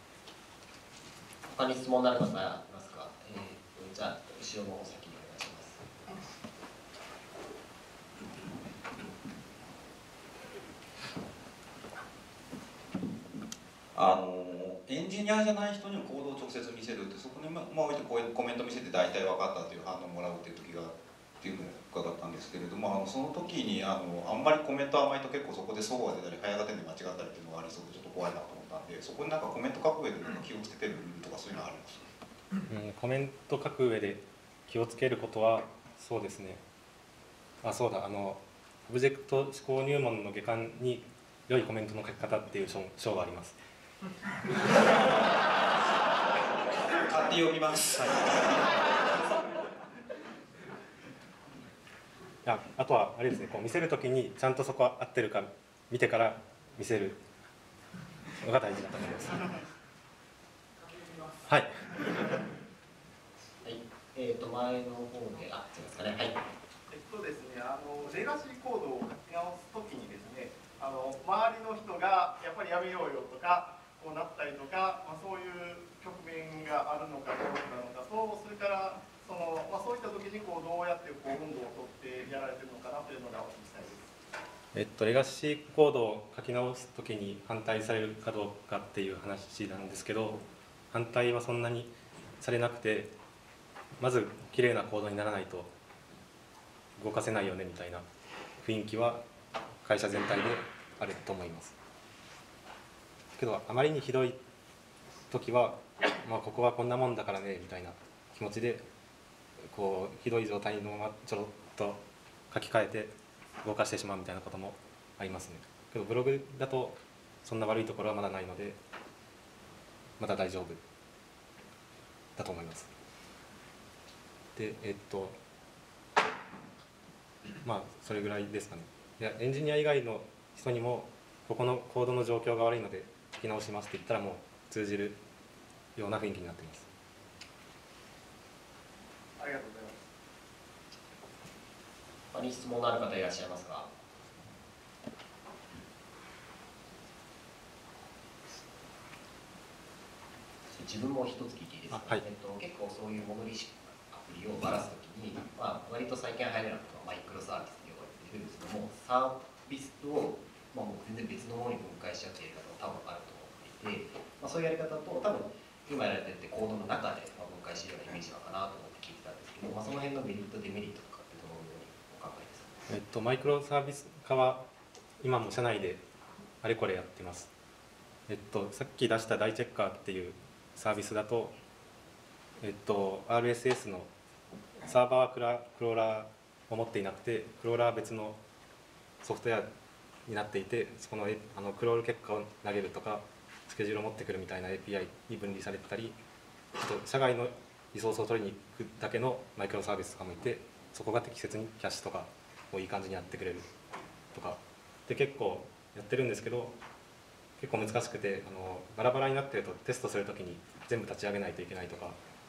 他に質問のある方いますか、えー、じゃあ後ろの方先にお願いします。あのエンジニアじゃない人にもコードを直接見せるってそこにまあ置いてこういうコメント見せて大体分かったっていう反応もらうっていう時がっていうのを伺ったんですけれどもあのその時にあのあんまりコメント甘いと結構そこで相互が出たり早がてで間違ったりっていうのがありそうでちょっと怖いなとったんでそこになんかコメント書く上でなんか気をつけてるとかそういうのありますうんコメント書く上で気をつけることはそうですね。あそうだあのオブジェクト思考入門の下巻に良いコメントの書き方っていう章章があります。買って読みます、ああとはあれですねこう見せるときにちゃんとそこは合ってるか見てから見せるのが大事だと思います。はい。はい。えー、と前の方であすいますかね。はい。えっとですね、あのレガシーコードを書き直すときにですね、あの周りの人がやっぱりやめようよとかこうなったりとか、まあ、そういう局面があるのかどうなのかと、それからそのまあそういったときにこうどうやってこう運動を取ってやられてるのかなというのがお聞きしたいです。えっと、レガシーコードを書き直すときに反対されるかどうかっていう話なんですけど反対はそんなにされなくてまず綺麗なコードにならないと動かせないよねみたいな雰囲気は会社全体であると思います。けどあまりにひどい時は、まあ、ここはこんなもんだからねみたいな気持ちでこうひどい状態のままちょろっと書き換えて動かしてしまうみたいなこともありますね。けどブログだとそんな悪いところはまだないのでまだ大丈夫だと思います。でえっとまあそれぐらいですかね。いやエンジニア以外の人にもここのコードの状況が悪いので書き直しますって言ったらもう通じるような雰囲気になっています。ありがとうございます。他に質問のある方いらっしゃいますか？自分も一つ聞いていいですか、あはい。えっと、結構そういうモノリシアプリをばらすときに、まあ、割と最近入れなくてマイクロサービスって呼ばれてるんですけどもサービスを、まあ、もう全然別のものに分解しちゃっている方も多分あると思っていて、まあ、そういうやり方と多分今やられてるコードの中でまあ分解しているようなイメージなのかなと思って聞いてたんですけど、まあ、その辺のメリットデメリットとかってどのようにお考えっと、マイクロサービス化は今も社内であれこれやってます。えっと、さっき出した大チェッカーっていうサービスだと、えっと、RSS のサーバーはクラクローラーを持っていなくてクローラーは別のソフトウェアになっていてそこのあのクロール結果を投げるとかスケジュールを持ってくるみたいな API に分離されてたりあと社外のリソースを取りに行くだけのマイクロサービスとかもいてそこが適切にキャッシュとかをいい感じにやってくれるとか。で結構やってるんですけど結構難しくてあのバラバラになってるとテストするときに全部立ち上げないといけないとか。